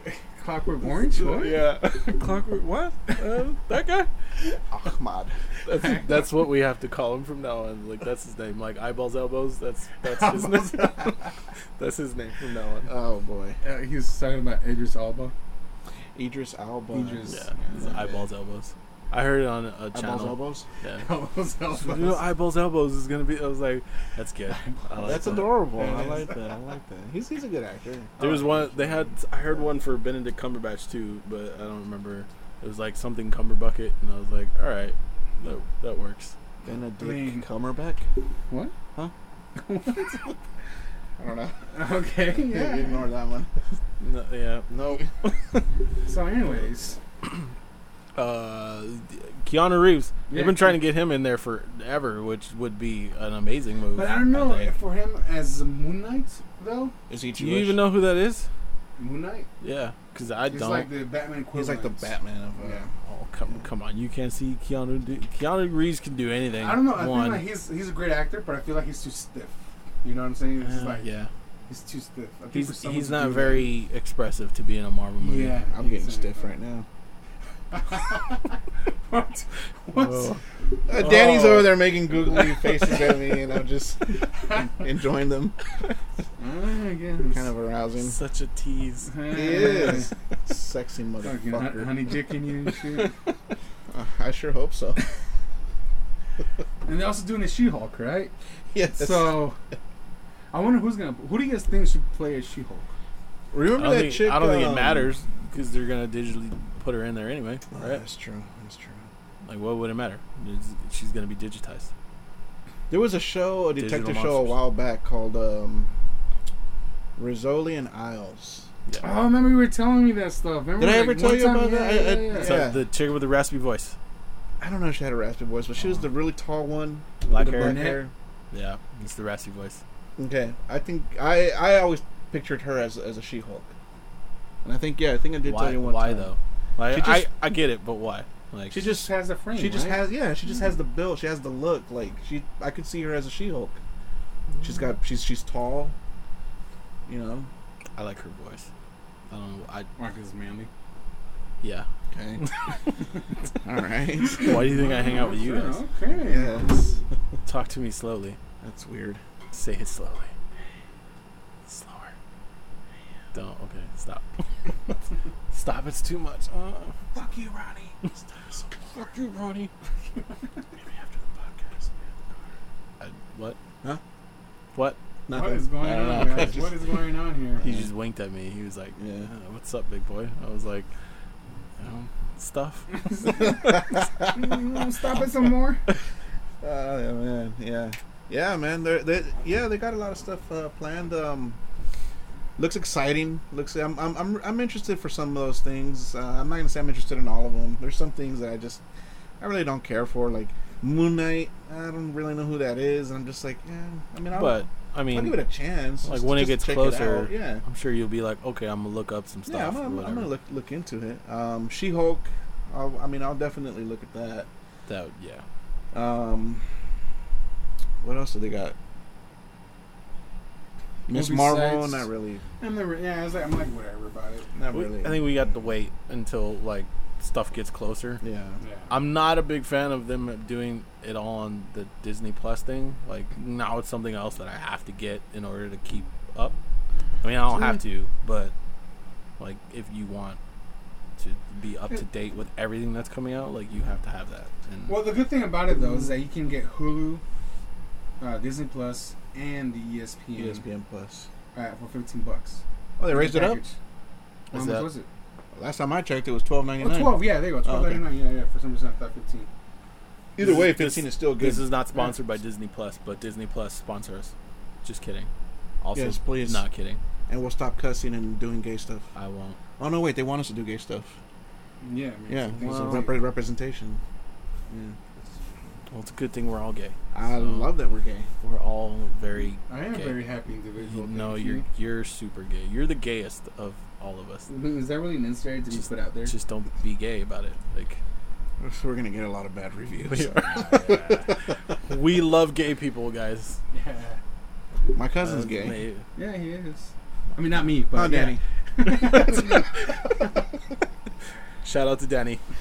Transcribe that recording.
Clockwork Orange. What? Yeah. clockwork. What? Uh, that guy. Ahmad. That's, that's what we have to call him from now on. Like that's his name. Like eyeballs, elbows. That's that's his name. that's his name from now on. Oh boy. Uh, he was talking about Idris Elba. Idris Alba. Idris. Yeah. it's eyeballs, elbows. I heard it on a channel. Eyeballs, elbows. Yeah. Elba's You know, Elba. eyeballs, elbows is gonna be. I was like, that's good. I like That's that. adorable. There it I is. like that. I like that. He's he's a good actor. There was one. They had. I heard one for Benedict Cumberbatch too, but I don't remember. It was like something Cumberbucket, and I was like, all right, that that works. Benedict I mean- Cumberbatch. What? Huh? I don't know. Okay. Yeah. Ignore that one. No, yeah. No. So, anyways, Uh, Keanu Reeves. Yeah. They've been trying to get him in there forever, which would be an amazing move. but I don't know think. for him as Moon Knight though. Is he Do you even know who that is? Moon Knight. Yeah, because I He's don't. like the Batman. He's like the equivalent. Batman of. Uh, Yeah. oh come come on! You can't see Keanu. Do- Keanu Reeves can do anything. I don't know. I One. feel like he's he's a great actor, but I feel like he's too stiff. You know what I'm saying? It's Uh, like yeah, he's too stiff. I think for he's someone he's to not do very expressive to be in a Marvel that- movie. Yeah, I'm getting stiff right now. what? What? Whoa. Uh, Danny's Oh. over there making googly faces at me, and I'm just enjoying them. I guess. Kind of arousing. Such a tease. He He is sexy Fucking hon- motherfucker. honey dicking you and shit. Uh, I sure hope so. and they're also doing a She-Hulk, right? Yes. So, I wonder who's gonna. Who do you guys think should play as She-Hulk? I remember don't, that think, chick? I don't think it um, matters because they're gonna digitally put her in there anyway, Oh, right? That's true. That's true. Like, what would it matter? It's- She's gonna be digitized. There was a show, a Digital detective show, a monsters. while back called um, Rizzoli and Isles. Yeah. Oh, remember you were telling me that stuff. Remember Did I like, ever tell one you time- about yeah, that? Yeah, I- I- yeah. So yeah. the chick with the raspy voice, I don't know if she had a raspy voice, but she was the really tall one. black with the hair. brunette. Yeah, it's the raspy voice. Okay, I think I I always pictured her as as a She-Hulk, and I think yeah, I think I did Why? tell you one Why time. though? Like, She I just- I get it, but why? Like, She She just just has the frame. she just right? has yeah, she just has the build, she has the look. Like she, I could see her as a She-Hulk. She's got she's she's tall, you know. I like her voice. I don't know. I Mark is manly. yeah. Okay. All right. Why do you think I hang out with you guys? Oh, Okay. Yes. Talk to me slowly. That's weird. Say it slowly. Slower. Don't. Okay. Stop. Stop. It's too much. Uh, Fuck you, Ronnie. fuck you, Ronnie. Maybe after the podcast. I, what? Huh? What? What is going I don't on, know. guys? What is going on here? He just winked at me. He was like, Yeah. "Uh, "What's up, big boy?" I was like, um, "Stuff." Mm, Stop it some more. Oh yeah, man, yeah, yeah, man. They're, they yeah, they got a lot of stuff uh, planned. Um, looks exciting. Looks, I'm, I'm, I'm, I'm interested for some of those things. Uh, I'm not gonna say I'm interested in all of them. There's some things that I just I really don't care for. Like Moon Knight, I don't really know who that is, and I'm just like, yeah. I mean, I'll, But I I'll mean, give it a chance. like, just- when it just to gets check closer, out. yeah, I'm sure you'll be like, okay, I'm gonna look up some stuff. yeah. I'm, or I'm, I'm whatever. gonna look look into it. Um, She Hulk. I mean, I'll definitely look at that. That yeah. Um, what else do they got? Miss Movie Marvel, sites. not really, I'm never, yeah, I was like, I'm like whatever about it. not We- really. I think we got to wait until like stuff gets closer. yeah. Yeah. I'm not a big fan of them doing it all on the Disney Plus thing. Like now it's something else that I have to get in order to keep up. I mean, I don't have to, but like if you want to be up to date with everything that's coming out, like you have to have that. And Well, the good thing about it though is that you can get Hulu, uh, Disney Plus, and the E ESPN, ESPN Plus. uh, for 15 bucks. Oh, they raised it up. Package. How Is much that- was it? Last time I checked, it was twelve ninety Oh, nine. 12. Yeah, there you go. Oh, okay. 12.99. Yeah, yeah. For some reason, I thought 15. Either way, This- fifteen is still good. this is not sponsored by Disney Plus, but Disney Plus sponsor us. Just kidding. Also, Yes, please. not kidding. and we'll stop cussing and doing gay stuff. I won't. Oh no, wait, they want us to do gay stuff. Yeah. I mean, Yeah, some things it's a Well- are- rep- representation. Yeah. Well, it's a good thing we're all gay. I So- love that we're gay. We're all very. I am gay. a very happy individual. You know, thank you're you're super gay. You're the gayest of all of us. you. Is that really an insert to be Just- put out there? Just don't be gay about it. Like So we're gonna get a lot of bad we reviews. are. we love gay people, guys. yeah. My cousin's Uh, gay. may- Yeah, he is. I mean, not me, but Oh, Danny. yeah. Shout out to Danny.